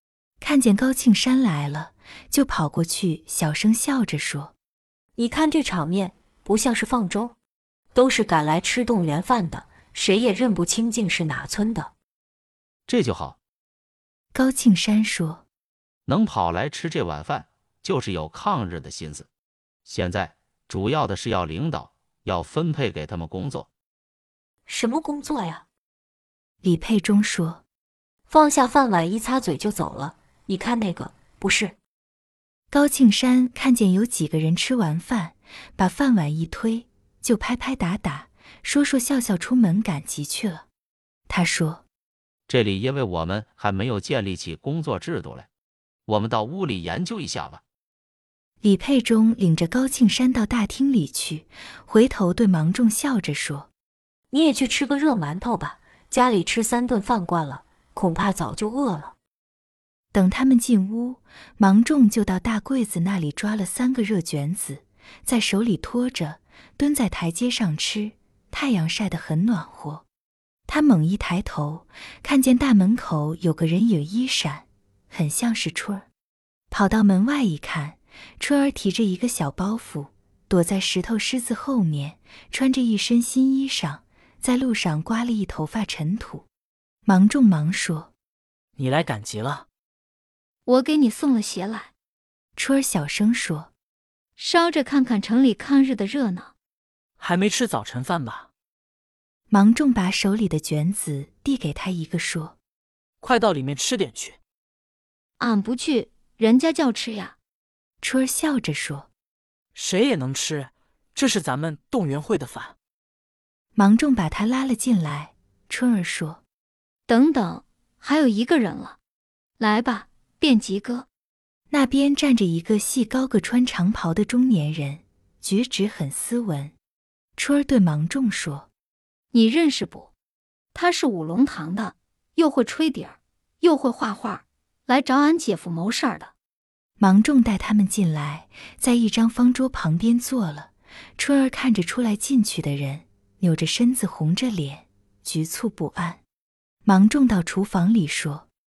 看见高庆山来了，就跑过去，小声笑着说你看这场面，不像是放粥，都是赶来吃动员饭的，谁也认不清净是哪村的。这就好，：“高庆山说，能跑来吃这碗饭，就是有抗日的心思。现在主要的是要领导，要分配给他们工作。什么工作呀？李佩中说，放下饭碗，一擦嘴就走了。你看那个，不是高庆山看见有几个人吃完饭，把饭碗一推，就拍拍打打，说说笑笑出门赶集去了。他说。”这里因为我们还没有建立起工作制度来，我们到屋里研究一下吧。李佩中领着高庆山到大厅里去，回头对芒种笑着说你也去吃个热馒头吧，家里吃三顿饭惯了，恐怕早就饿了。：“等他们进屋，芒种就到大柜子那里抓了三个热卷子，在手里托着，蹲在台阶上吃。太阳晒得很暖和。”他猛一抬头，看见大门口有个人影一闪，很像是春儿。跑到门外一看，春儿提着一个小包袱，躲在石头狮子后面，穿着一身新衣裳，在路上刮了一头发尘土。芒种忙说你来赶集了，我给你送了鞋来，：“春儿小声说。捎着看看城里抗日的热闹。还没吃早晨饭吧？”芒种把手里的卷子递给他一个，说快到里面吃点去。俺不去，人家叫吃呀。：“春儿笑着说。谁也能吃，这是咱们动员会的饭。”芒种把他拉了进来。春儿说等等，还有一个人了，来吧，便吉哥。：“那边站着一个细高个穿长袍的中年人，举止很斯文。”春儿对芒种说。你认识不？他是五龙堂的，又会吹笛儿，又会画画，来找俺姐夫谋事儿的。芒种带他们进来，在一张方桌旁边坐了。春儿看着出来进去的人，扭着身子，红着脸，局促不安。芒种到厨房里说